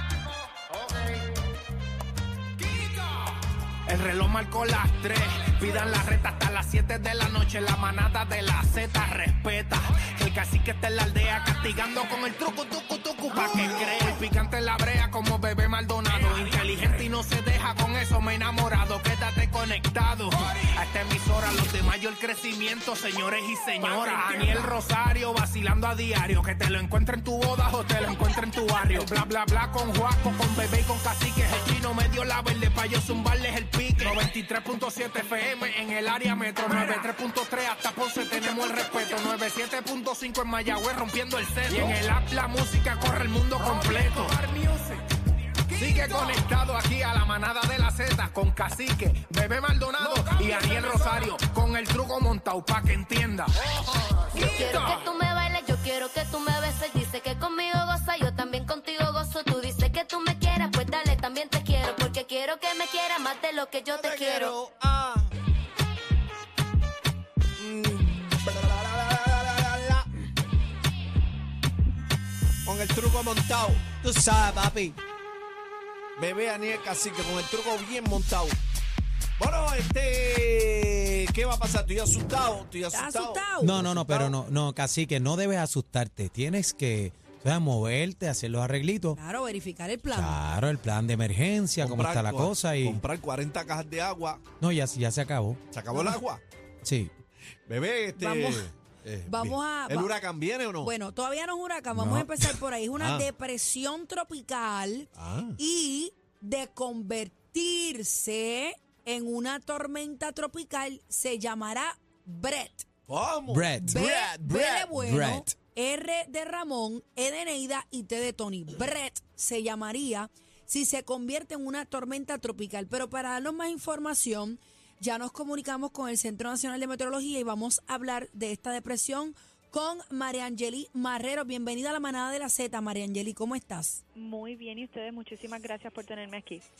El reloj marcó las 3. Pidan la reta hasta las 7 de la noche. La manada de la Z respeta. El cacique está en la aldea castigando con el truco, tucu, tucu. Pa' que cree. El picante en la brea como bebé Maldonado. Inteligente y no se deja con eso. Me he enamorado. Quédate conectado. Los de mayor crecimiento, señores y señoras. Daniel Rosario vacilando a diario. Que te lo encuentre en tu boda o te lo encuentre en tu barrio. Bla, bla, bla con Juaco, con bebé y con cacique. El chino me dio la verde pa' yo zumbarles el pique. 93.7 FM en el área metro. 93.3 hasta Ponce tenemos el respeto. 97.5 en Mayagüez rompiendo el centro. Y en el app la música corre el mundo completo. Sigue conectado aquí a la manada de la Z con Cacique, Bebé Maldonado y Ariel Rosario con el truco montado pa' que entienda. Yo quiero que tú me bailes, yo quiero que tú me beses. Dice que conmigo goza, yo también contigo gozo. Tú dices que tú me quieras, pues dale, también te quiero. Porque quiero que me quieras más de lo que yo te, quiero. ah. Mm. Con el truco montado. Tú sabes, papi. Bebé Aniel Cacique con el truco bien montado. Bueno, este. ¿Qué va a pasar? ¿Estoy asustado? ¿Estoy ¿Estás asustado? asustado? No, no, no, pero no, no, cacique, no debes asustarte. Tienes que o sea, moverte, hacer los arreglitos. Claro, verificar el plan. Claro, el plan de emergencia, cómo está la cosa y Comprar 40 cajas de agua. no, ya, ya se acabó. ¿Se acabó el agua? Sí. Bebé, este. Vamos- eh, vamos a- ¿El va- huracán viene o no? Bueno, todavía no es huracán, vamos No. a empezar por ahí. Es una Ah. depresión tropical Ah. y de convertirse en una tormenta tropical se llamará Brett. ¿Cómo? Brett. B, Brett, B de Brett. bueno, Brett. R de Ramón, E de Neida y T de Tony. Brett se llamaría si se convierte en una tormenta tropical. Pero para darnos más información, ya nos comunicamos con el Centro Nacional de Meteorología y vamos a hablar de esta depresión con María Angeli Marrero. Bienvenida a la manada de la Z, María Angeli, ¿cómo estás? Muy bien, y ustedes, muchísimas gracias por tenerme aquí.